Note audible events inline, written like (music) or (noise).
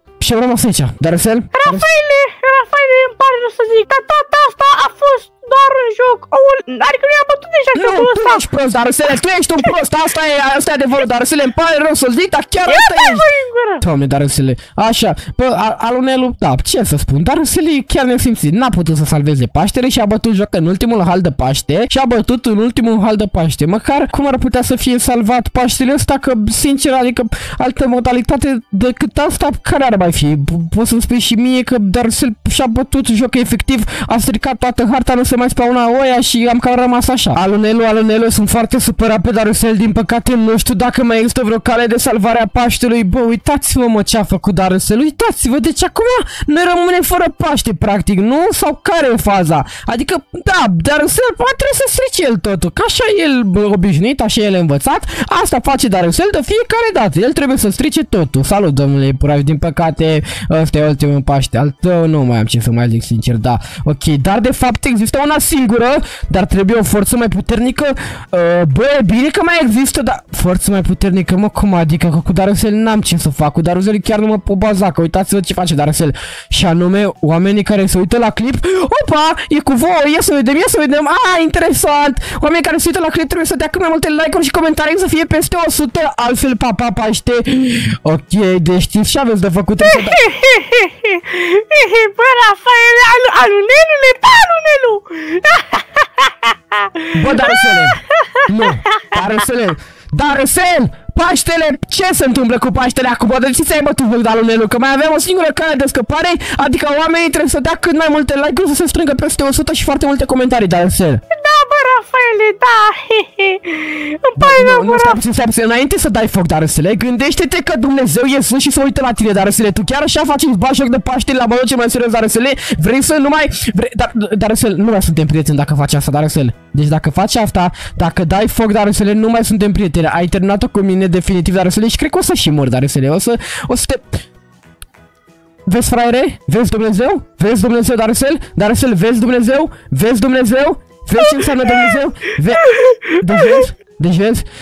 Și am rămas aici, Darusel? Rafaele, Rafaele, îmi pare rău să zic, dar toată asta a fost doar un joc. Aul, adică nu i-am bătut deja Nu, jocul tu ăsta. ești prost, Darusele, tu ești un prost, asta e, asta e adevărul, Darusele, îmi pare rău să zic, dar chiar asta Ia-te, ești. bă, în gură. Doamne, Darusele, așa, bă, a- Alunelu, da, ce să spun, Darusele e chiar nesimțit, n-a putut să salveze Paștele și a bătut joc în ultimul hal de Paște și a bătut în ultimul hal de Paște, măcar cum ar putea să fie salvat Paștele ăsta, că, sincer, adică, altă modalitate decât asta, care ar mai fi? P- Poți să-mi spui și mie că Darusel și-a bătut joc efectiv, a stricat toată harta, nu se mai spauna oia și am cam rămas așa. Alunelu, Alunelu, sunt foarte supărat pe Darusel, din păcate nu știu dacă mai există vreo cale de salvare a Paștelui. Bă, uitați-vă mă ce a făcut Darusel, uitați-vă, deci acum noi rămânem fără Paște, practic, nu? Sau care e faza? Adică, da, Darusel poate trebuie să strice el totul, că așa e el bă, obișnuit, așa e el învățat, asta face Darusel de fiecare dată, el trebuie să strice totul. Salut, domnule Puraș, din păcate, ăsta e ultimul Paște, al tău nu mai am ce să mai zic sincer, da, ok, dar de fapt există una singură, dar trebuie o forță mai puternică, uh, bă, e bine că mai există, dar forță mai puternică, mă, cum adică, că cu Darusel n-am ce să fac, cu Darusel chiar nu mă pot baza, că uitați-vă ce face Darusel, și anume, oamenii care se uită la clip, opa, e cu voi, ia să vedem, ia să vedem, a, interesant, oamenii care se uită la clip trebuie să dea cât mai multe like-uri și comentarii să fie peste 100, altfel, papa, paște, ok, deci știți ce aveți de făcut, (laughs) trebuie să da- Bă, Rafaele, alu, alunelule, bă, alunelu! Bă, Darusele! Nu! Darusele! Darusel! Paștele! Ce se întâmplă cu Paștele acum? De ce ți-ai bătut Bogdanul Că mai avem o singură cale de scăpare, adică oamenii trebuie să dea cât mai multe like-uri să se strângă peste 100 și foarte multe comentarii, Darusel. Da, bă, Rafaele, da, he, (laughs) he. Îmi pare rău, Nu, bă, nu, stai puțin, stai puțin, înainte să dai foc, Darusele, gândește-te că Dumnezeu e sus și se uită la tine, Darusele. Tu chiar așa faci îți bagi joc de Paște la modul cel mai serios, Darusele? Vrei să nu mai... Vrei... Dar, Darusel, nu mai suntem prieteni dacă faci asta, Darusel. Deci dacă faci asta, dacă dai foc, Darusele, nu mai suntem prieteni. Ai terminat-o cu mine definitiv, Darusele, și cred că o să și mor, Darusele. O să... O să te... Vezi, fraiere? Vezi Dumnezeu? Vezi Dumnezeu, Darusel? Darusel, vezi Dumnezeu? Vezi Dumnezeu? Vezi ce înseamnă Dumnezeu? Ve deci vezi? Deci vezi?